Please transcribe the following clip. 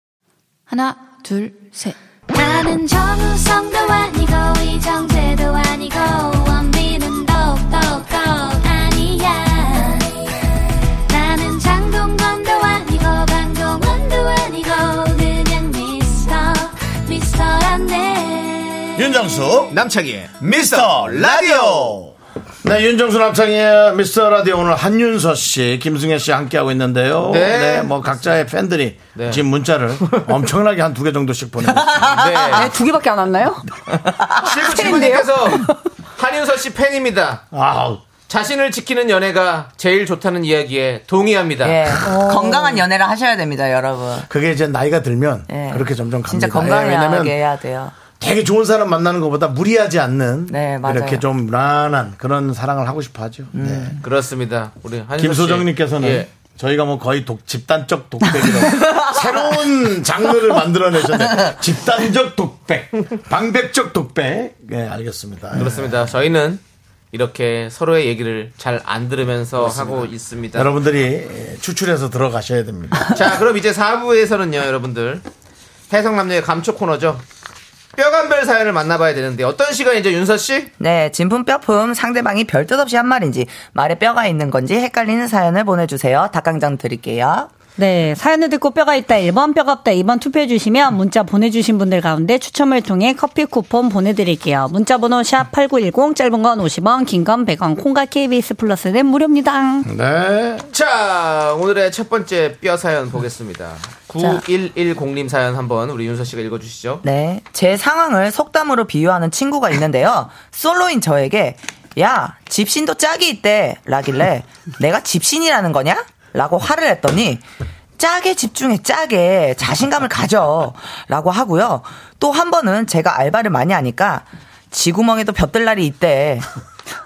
하나, 둘, 셋. 나는 정우성도 아니고, 이정재도 아니고, 원빈은 더욱더 아니야. 나는 장동건도 아니고, 방종원도 아니고, 그냥 미스터, 미스터란데. 윤정수 남창희의 미스터 라디오. 네, 윤정수 남창의 미스터 라디오 오늘 한윤서 씨, 김승혜 씨 함께하고 있는데요. 네. 뭐 각자의 팬들이 네. 지금 문자를 엄청나게 한 두 개 정도씩 보내고 있습니다. 아, 예. 네. 두 개밖에 안 왔나요? 친구님께서 아, 한윤서 씨 팬입니다. 아우. 자신을 지키는 연애가 제일 좋다는 이야기에 동의합니다. 예. 건강한 연애를 하셔야 됩니다, 여러분. 그게 이제 나이가 들면 예. 그렇게 점점 갑니다. 진짜 예, 건강하게 왜냐면 해야 돼요. 되게 좋은 사람 만나는 것보다 무리하지 않는 네, 맞아요. 음. 이렇게 좀 무난한 그런 사랑을 하고 싶어 하죠. 네. 그렇습니다. 우리 한윤서 씨. 김소정님께서는 예. 저희가 뭐 거의 독- 집단적 독백이라고 새로운 장르를 만들어내셨네. 집단적 독백, 방백적 독백. 예, 알겠습니다. 예. 그렇습니다. 저희는 이렇게 서로의 얘기를 잘 안 들으면서 하고 있습니다. 여러분들이 예, 추출해서 들어가셔야 됩니다. 자, 그럼 이제 4부에서는요, 여러분들. 해성남녀의 감초 코너죠. 뼈간별 사연을 만나봐야 되는데, 어떤 시간이죠, 윤서씨? 네, 진품 뼈품 상대방이 별뜻 없이 한 말인지 말에 뼈가 있는 건지 헷갈리는 사연을 보내주세요. 닭강정 드릴게요. 네, 사연을 듣고 뼈가 있다, 1번 뼈가 없다, 2번 투표해 주시면 문자 보내주신 분들 가운데 추첨을 통해 커피 쿠폰 보내드릴게요. 문자 번호 샵8910, 짧은 건 50원, 긴 건 100원, 콩과 KBS 플러스는 무료입니다. 네. 자, 오늘의 첫 번째 뼈 사연 보겠습니다. 9110님 사연 한번 우리 윤서씨가 읽어주시죠. 네, 제 상황을 속담으로 비유하는 친구가 있는데요. 솔로인 저에게 야 집신도 짝이 있대 라길래 내가 집신이라는 거냐? 라고 화를 냈더니 짝에 집중해 짝에 자신감을 가져 라고 하고요. 또 한 번은 제가 알바를 많이 하니까 지구멍에도 볕들 날이 있대.